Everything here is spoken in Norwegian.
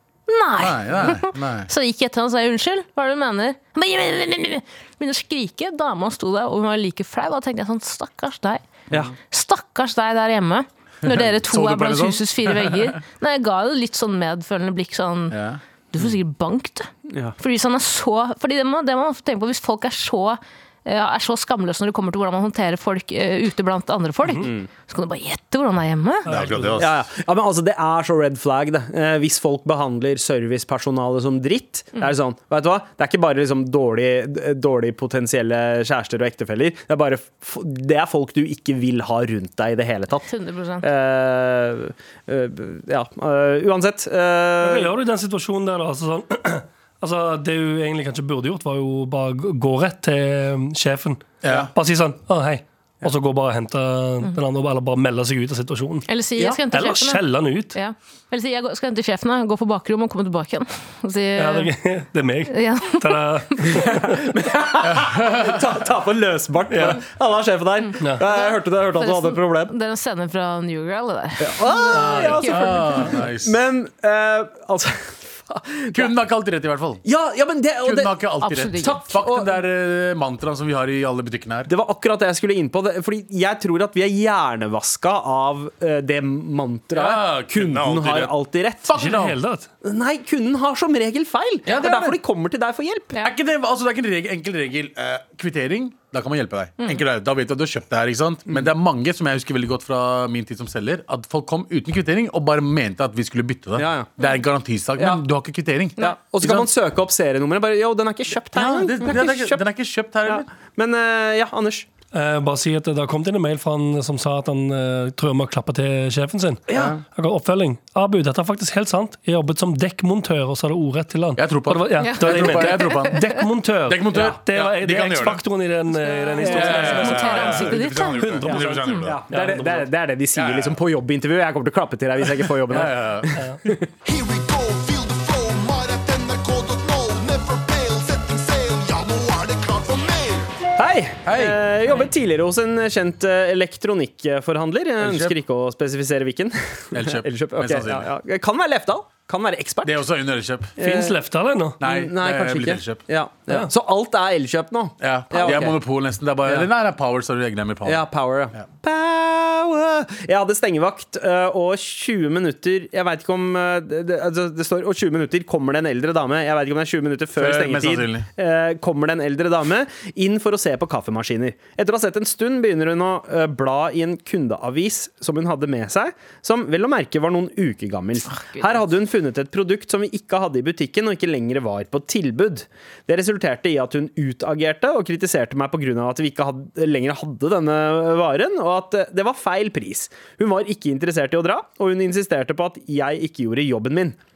Nei. Nei, nei, nei. Så gikk jeg etter han og sa unnskyld, hva er det du mener? Han bare, «Men, men, men, men». Begynte å skrike. Dama sto der og hun var like flau. Da tenkte jeg sånn stakkars deg. Ja. Stakkars deg der hjemme. Når dere to Så du er på henne blant sånn? husets fire vegger. Nei, jeg ga jo litt sånn medfølende blikk sånn Ja. Du får sikkert bank, du. Ja. Fordi, hvis han er så, fordi det, må, det må man ofte tenke på hvis folk er så eh, er så skamløse når det kommer til hvordan man håndterer folk eh, ute blant andre folk. Så kan du bare gjette hvordan det er hjemme. Det er akkurat det, Ja, altså. ja. ja, men altså Det er så red flag, det. Eh, hvis folk behandler servicepersonalet som dritt. Det er sånn, vet du hva? Det er ikke bare liksom dårlig, d- dårlig potensielle kjærester og ektefeller. Det er, bare, f- det er folk du ikke vil ha rundt deg i det hele tatt. 100 Eh, eh, ja, eh, uansett. eh, Hva gjør du i den situasjonen der, da? Altså, sånn, altså, det du egentlig kanskje burde gjort, var jo bare gå- gå rett til um, sjefen. Ja. Bare si sånn Å, hei. Og så gå bare og hente den andre, eller bare melde seg ut av situasjonen. Eller si jeg skal hente Eller sjefen. da». skjelle han ut. Ja. Eller si jeg går- skal hente sjefen, da. gå på bakrommet og komme tilbake igjen. Og si, Ja, det, er- det er meg. ja. Ta-da. ta, ta på løsbart. Ja. Halla, sjefen der. Jeg hørte, det, jeg hørte at du hadde et problem. Det er en scene fra New Girl, det der. Ah, ja, selvfølgelig. Ah, nice. Men eh, altså Kunden har ikke alltid rett, i hvert fall. Ja, ja, men det, og det Kunden har ikke alltid Absolutt rett. ikke. Takk, Fuck den der eh, mantraen som vi har i alle butikkene her. Det var akkurat det jeg skulle inn på. det- Fordi jeg tror at vi er hjernevaska av eh, det Ja, mantraet. kunden har kunden alltid har rett. alltid rett. Fuck Ikke i det no. hele tatt. Nei, kunden har som regel feil. Ja, det det er er derfor det. de kommer til deg for hjelp. Er ikke det, altså det er ikke en regel, enkel regel. Eh, kvittering, da kan man hjelpe deg. Mm. Enkel, er det. da vet du at du har kjøpt det her. ikke sant? Men det er mange som jeg husker veldig godt fra min tid som selger, at folk kom uten kvittering og bare mente at vi skulle bytte det. Ja, ja. Det er en garantisak, Ja. men du har ikke kvittering. Ja. Og så Ikke kan man sant? søke opp serienummeret. Bare, jo, den er ikke kjøpt her. ja, engang. det, det, den er ikke er ikke- kjøpt. Den er ikke kjøpt her Ja. heller. Men eh, ja, Anders. Eh, bare si at det har kommet inn en mail fra han som sa at han eh, tror jeg må klappe til sjefen sin. Ja. Han ga oppfølging. Abu, dette er faktisk helt sant. Jeg jobbet som dekkmontør, og så er det ordrett til han. Jeg tror på Og det. Var, ja, Ja. det var det jeg mente. Jeg tror på- jeg tror på han. Dekkmontør. Dekkmontør. Ja. Det, var, Ja, de det er kan gjøre det. X-faktoren i den, eh, i den historien. Montere ansiktet ditt, ja. Ja, ja, ja. Ja, det, er det, det, er, det er det de sier ja. liksom, på jobbintervju. Jeg kommer til å klappe til deg hvis jeg ikke får jobben. her Here we go, feel the flow, mar at nrk.no. Never fail, setting sail, ja, nå er det klart for mer. Hei! Hei. Eh, jobbet tidligere hos en kjent eh, elektronikkforhandler. Jeg Elkjøp. ønsker ikke å spesifisere hvilken. Elkjøp, Elkjøp. mest ok, sannsynlig. ja, ja. Kan være Lefdal. Kan være ekspert. Det er også under ølkjøp. Fins Lefdal ennå? Nei, Nei, det er kanskje blitt ikke. elkjøp. Ja, ja. Så alt er Elkjøp nå? Ja, Ja, De ok. er monopol, nesten. Det er bare, Ja. Eller nei, det er Power, så du egner med Power. Ja, Power. Ja. Power! Jeg hadde stengevakt, eh, og 20 minutter Jeg vet ikke om eh, det, det- altså, det står Og 20 minutter kommer det en eldre dame. Jeg vet ikke om det er 20 minutter før Før, mest stengetid. eh, Kommer det en eldre dame inn for å se på kaffemaskiner. Etter å ha sett en stund begynner hun å eh, bla i en kundeavis som hun hadde med seg, som vel å merke var noen uker gammel. Her hadde hun funnet et produkt som vi ikke hadde i butikken, og ikke lenger var på tilbud. Det resulterte i at hun utagerte og kritiserte meg pga. at vi ikke hadde, lenger hadde denne varen, og at eh, det var feil pris. Hun var ikke interessert i å dra, og hun insisterte på at jeg ikke gjorde jobben min.